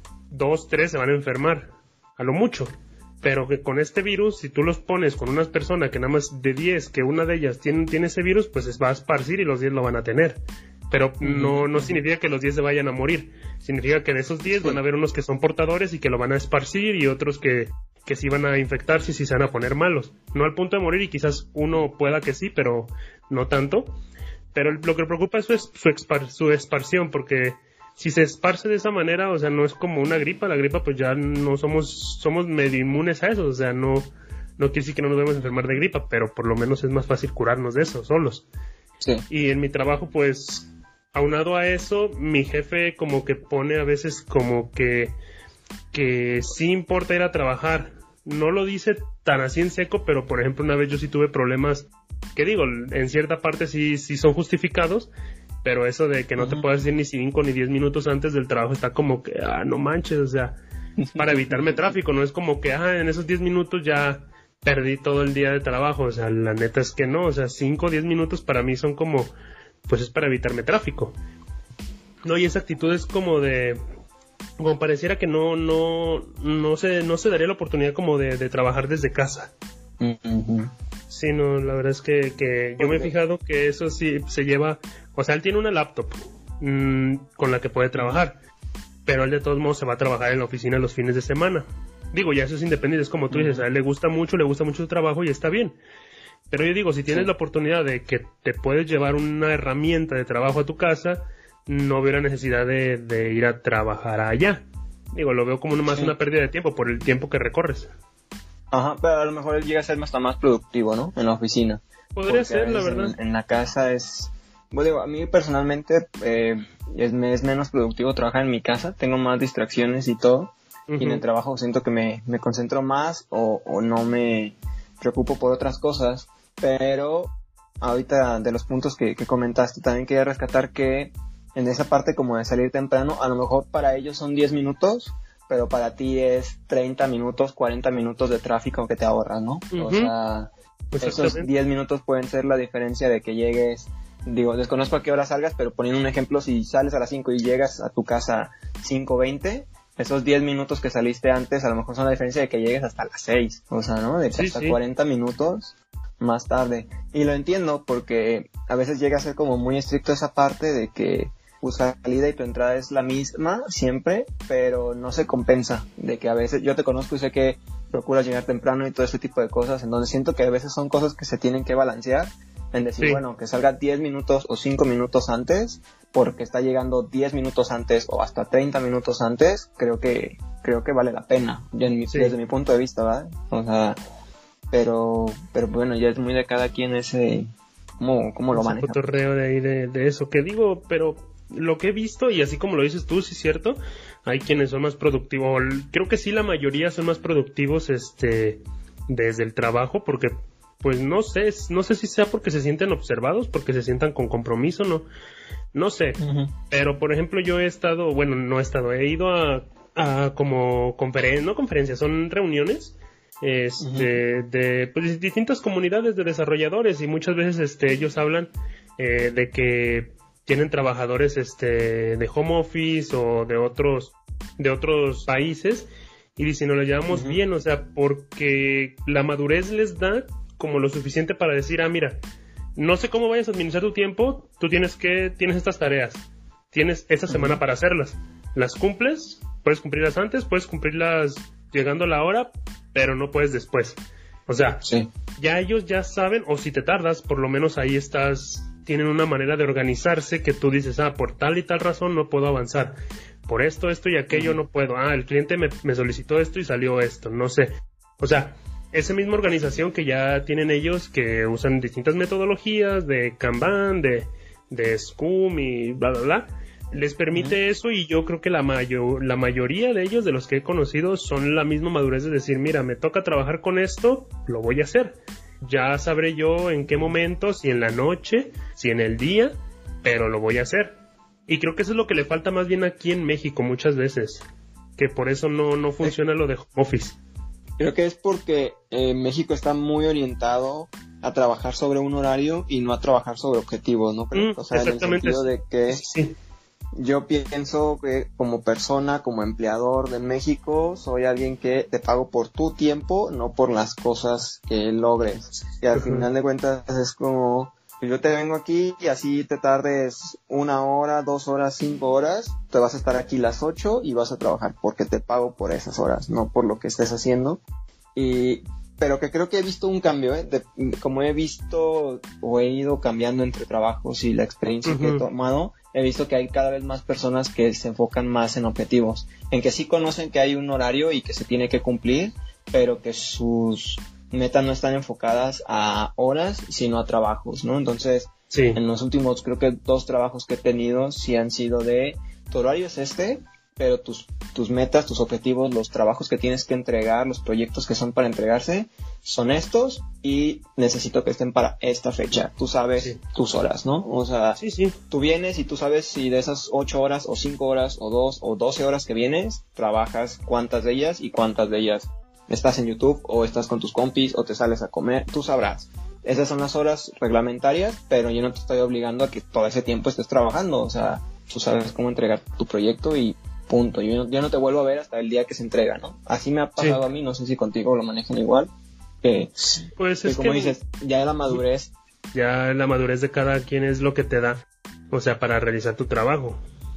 dos, tres se van a enfermar, a lo mucho. Pero que con este virus, si tú los pones con unas personas que nada más de 10, que una de ellas tiene, tiene ese virus, pues se va a esparcir y los 10 lo van a tener. Pero no, no significa que los 10 se vayan a morir. Significa que de esos 10 van a haber unos que son portadores y que lo van a esparcir y otros que, que sí van a infectarse y sí se van a poner malos. No al punto de morir y quizás uno pueda que sí, pero no tanto. Pero lo que preocupa es su, su, esparción, porque si se esparce de esa manera, o sea, no es como una gripa, la gripa pues ya no somos, somos medio inmunes a eso, o sea, no, no quiere decir que no nos debemos enfermar de gripa, pero por lo menos es más fácil curarnos de eso solos. Sí. Y en mi trabajo, pues, aunado a eso, mi jefe como que pone a veces como que, que sí importa ir a trabajar. No lo dice tan así en seco, pero por ejemplo una vez yo sí tuve problemas que digo, en cierta parte sí, sí son justificados, pero eso de que no te puedas decir ni 5 ni 10 minutos antes del trabajo está como que, ah, no manches, o sea, para evitarme tráfico, no es como que, ah, en esos 10 minutos ya, perdí todo el día de trabajo. O sea, la neta es que no. O sea, 5 o 10 minutos para mí son como, pues es para evitarme tráfico. No, y esa actitud es como de, como pareciera que no, no, no se, no se daría la oportunidad como de, trabajar desde casa. Sí, no, la verdad es que, que yo me he fijado que eso sí se lleva, o sea, él tiene una laptop mm, con la que puede trabajar, pero él de todos modos se va a trabajar en la oficina los fines de semana. Digo, ya eso es independiente, es como tú dices, a él le gusta mucho, le gusta mucho su trabajo y está bien. Pero yo digo, si tienes la oportunidad de que te puedes llevar una herramienta de trabajo a tu casa, no hubiera necesidad de, ir a trabajar allá. Digo, lo veo como más una pérdida de tiempo por el tiempo que recorres. Ajá, pero a lo mejor él llega a ser hasta más productivo, ¿no? En la oficina. Podría ser, la verdad. En, la casa es... Bueno, digo, a mí personalmente eh, es, es, menos productivo trabajar en mi casa, tengo más distracciones y todo. Y en el trabajo siento que me, me concentro más o, o no me preocupo por otras cosas. Pero ahorita de los puntos que, que comentaste, también quería rescatar que en esa parte como de salir temprano, a lo mejor para ellos son 10 minutos, pero para ti es 30 minutos, 40 minutos de tráfico que te ahorras, ¿no? O sea, esos 10 minutos pueden ser la diferencia de que llegues, digo, desconozco a qué hora salgas, pero poniendo un ejemplo, si sales a las 5 y llegas a tu casa 5.20, esos 10 minutos que saliste antes a lo mejor son la diferencia de que llegues hasta las 6, o sea, ¿no? De hasta 40 minutos más tarde. Y lo entiendo porque a veces llega a ser como muy estricto esa parte de que tu salida y tu entrada es la misma siempre, pero no se compensa de que a veces yo te conozco y sé que procuras llegar temprano y todo ese tipo de cosas, en donde siento que a veces son cosas que se tienen que balancear, en decir, bueno, que salga 10 minutos o 5 minutos antes, porque está llegando 10 minutos antes o hasta 30 minutos antes, creo que creo que vale la pena, desde mi punto de vista, ¿verdad? O sea, pero pero bueno, ya es muy de cada quien ese cómo, cómo lo maneja. de ahí de, de eso que digo, pero lo que he visto, y así como lo dices tú, sí es cierto, hay quienes son más productivos, creo que sí la mayoría son más productivos este desde el trabajo, porque pues no sé, no sé si sea porque se sienten observados, porque se sientan con compromiso, no, no sé, pero por ejemplo yo he estado, bueno, no he estado, he ido a, a como conferencias, no conferencias, son reuniones, este, de pues, distintas comunidades de desarrolladores y muchas veces este, ellos hablan eh, de que tienen trabajadores este, de home office o de otros, de otros países y dicen, no lo llevamos bien, o sea, porque la madurez les da como lo suficiente para decir, ah, mira, no sé cómo vayas a administrar tu tiempo, tú tienes que, tienes estas tareas, tienes esta semana para hacerlas, las cumples, puedes cumplirlas antes, puedes cumplirlas llegando a la hora, pero no puedes después. O sea, ya ellos ya saben, o si te tardas, por lo menos ahí estás tienen una manera de organizarse que tú dices, ah, por tal y tal razón no puedo avanzar. Por esto, esto y aquello no puedo. Ah, el cliente me, solicitó esto y salió esto. No sé. O sea, esa misma organización que ya tienen ellos que usan distintas metodologías de Kanban, de, de Scrum y bla, bla, bla, les permite eso y yo creo que la, mayor, la mayoría de ellos, de los que he conocido, son la misma madurez de decir, mira, me toca trabajar con esto, lo voy a hacer ya sabré yo en qué momento, si en la noche, si en el día, pero lo voy a hacer. Y creo que eso es lo que le falta más bien aquí en México muchas veces, que por eso no, no funciona lo de home office. Creo que es porque eh, México está muy orientado a trabajar sobre un horario y no a trabajar sobre objetivos, ¿no? Mm, o sea, en el sentido de que sí yo pienso que como persona, como empleador de México, soy alguien que te pago por tu tiempo, no por las cosas que logres. Y al final de cuentas es como, yo te vengo aquí y así te tardes una hora, dos horas, cinco horas, te vas a estar aquí las ocho y vas a trabajar porque te pago por esas horas, no por lo que estés haciendo. Y pero que creo que he visto un cambio, ¿eh? como he visto o he ido cambiando entre trabajos y la experiencia que he tomado, he visto que hay cada vez más personas que se enfocan más en objetivos, en que sí conocen que hay un horario y que se tiene que cumplir, pero que sus metas no están enfocadas a horas, sino a trabajos, ¿no? Entonces, en los últimos, creo que dos trabajos que he tenido sí han sido de, tu horario es este, pero tus, tus metas, tus objetivos, los trabajos que tienes que entregar, los proyectos que son para entregarse, son estos y necesito que estén para esta fecha. Tú sabes tus horas, ¿no? O sea, sí, sí. tú vienes y tú sabes si de esas 8 horas o 5 horas o 2 o 12 horas que vienes, trabajas cuántas de ellas y cuántas de ellas estás en YouTube o estás con tus compis o te sales a comer, tú sabrás. Esas son las horas reglamentarias, pero yo no te estoy obligando a que todo ese tiempo estés trabajando, o sea, tú sabes cómo entregar tu proyecto y punto. Yo no, no te vuelvo a ver hasta el día que se entrega, ¿no? Así me ha pasado a mí, no sé si contigo lo manejan igual. Que, pues es como dices, ya la madurez. Ya la madurez de cada quien es lo que te da, o sea, para realizar tu trabajo.